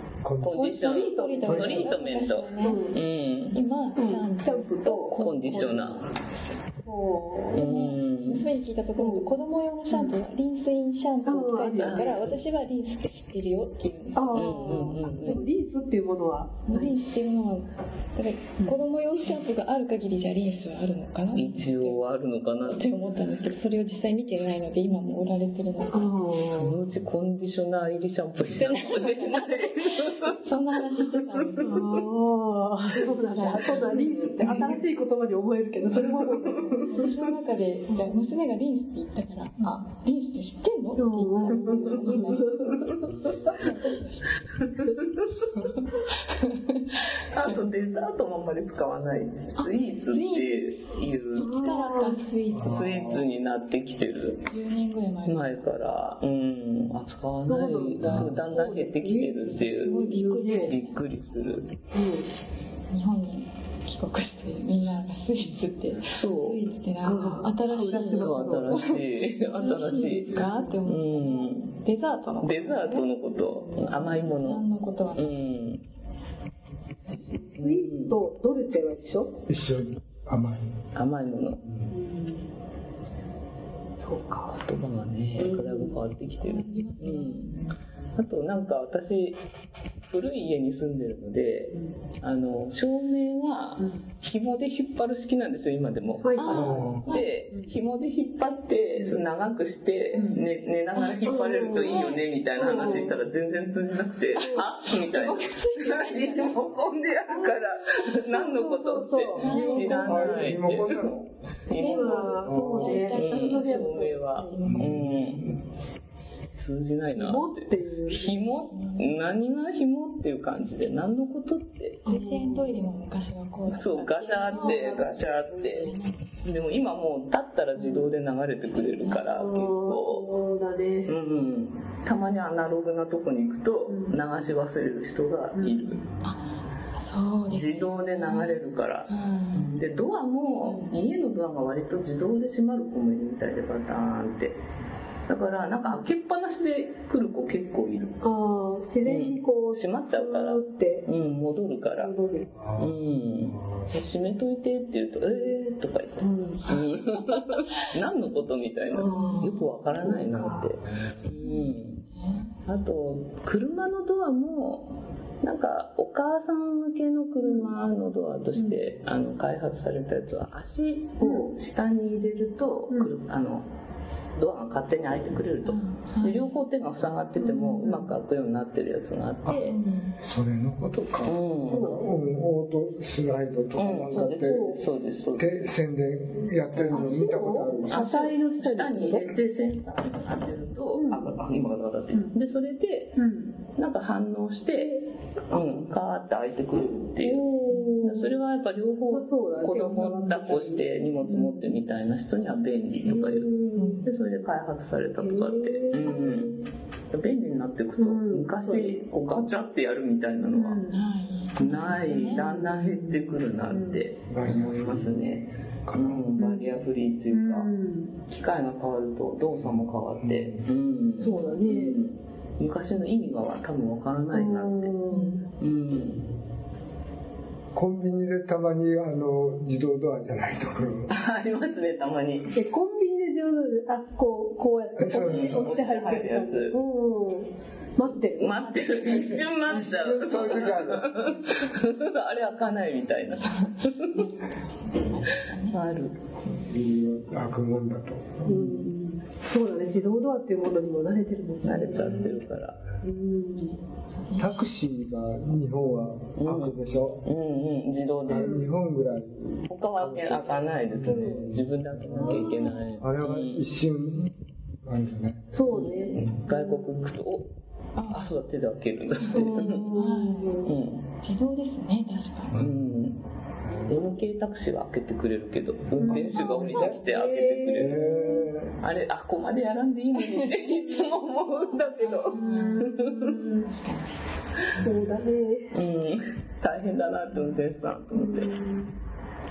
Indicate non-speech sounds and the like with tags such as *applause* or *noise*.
こんーコンディショナートリーートトリートメントねうん今シャンプシャンプーーととコンディショナーこううん娘に聞いたところだと子供用のシャンプーはリンスインシャンプーって書いてあるから私はリンスって知ってるよって言うんですあようんうんうんーあでもリンスっていうものはないリンスっていうのはだから子供用のシャンプーがある限りじゃあリンスはあるのかなって一応あるのかなって思ったんですけどそれを実際見てないので今も売られてるのであーそのうちコンディショナー入りシャンプーになるかもしれないそんな話してたんですよああ、そうなんだ。そうだ、リースって新しい言葉に思えるけど、それもあるんですよ。私の中でじゃあ娘がリンスって言ったから「あリンスって知ってんの?」って言ったらそういう話になる私は知ってるあとデザートもあんまり使わないスイーツっていういつからかスイーツスイーツになってきてる10年ぐらい前です前からうん扱わないそうなだんだんだん減ってきてるってすいごういびっくりしまびしっくりするた日本に帰国してみんながスイーツってそうスイーツってなんか新しいそう新しい新新しいしですいかってう思う、んデザートのデザートのこと甘いもの何のことはうない、んスイーツとドルチェは一緒一緒に甘い甘いものそうか。言葉がねだいぶ変わってきてるありますねうんあとなんか私古い家に住んでるので、あの照明が紐で引っ張る式なんですよ今でも。はい。ああーで紐で引っ張ってその長くしてうん寝寝ながら引っ張れるといいよねみたいな話したら全然通じなくて「あみたいな僕がついてないリモコンでやるから何のことって知らないリモコンなの全部そうね。うん私照の部明屋は、うもん、通じないな紐っていう。紐何が紐っていう感じで何のことって水洗トイレも昔はこうだったそうガシャーってガシャーってでも今もう立ったら自動で流れてくれるからあー結構。そうだねう。ん、たまにアナログなとこに行くとうん流し忘れる人がいる、そうです自動で流れるからう、んでドアも家のドアが割と自動で閉まる子もいるみたいでバターンってだからなんか開けっぱなしで来る子結構いるああ、自然にこう、閉まっちゃうからシューって。うん戻るから戻るうん閉めといてって言うと「えー」とか言ってうん。うん何のことみたいなうんよくわからないなって、うん、あと車のドアもなんかお母さん向けの車のドアとして、あの開発されたやつは足を下に入れると、うんくるあのドアが勝手に開いてくれると、うんで両方手が塞がっててもうんうまく開くようになってるやつがあって、それのことか、ううんんオートスライドとかう、なんんそかうっでて、すそうですそうですで宣伝やってるの見たことある車体の下に下に入れてセンサーに当てると、うんああ今が当たってる、でそれでうん。なんか反応して、うん、カーって開いてくるっていうおーそれはやっぱ両方まあそうだね子供抱っこして荷物持ってみたいな人には便利とかいう、うんでそれで開発されたとかって、へーうん、便利になっていくと、うん昔こうガチャってやるみたいなのはうんない、だんだん減ってくるなって思いますね、かうな、ん、バリアフリーっていうか、うん機械が変わると動作も変わって、うんそうだうね。ん昔の意味が多分わからないなって、うんうん、コンビニでたまにあの自動ドアじゃないとこ *laughs* ろありますねたまにえコンビニで上手で、あ、こう、こうやって押して、そう押して入ってくるやつ。押して入るやつうん。待ってる。待って *laughs* る一瞬待っ一ちゃう *laughs* 瞬そういう時ある *laughs* あれ開かないみ *laughs* たいなある悪もんだとうん。そうだね、自動ドアっていうものにも慣れてるもんね。慣れちゃってるからうん。タクシーが日本は悪でしょ、うんうん自動で日本ぐらい他は開け開かないですね自分で開けなきゃいけないあれはうん一瞬あるよねそうね。外国行くとおあそうだ手で開ける *laughs* んだってはいうん自動ですね確かうん MK タクシーは開けてくれるけど運転手が降りてきて開けてくれる、えあれあここまでやらんでいいのにっていつも思うんだけどに確かにそうだね。うん大変だなって運転手さんと思って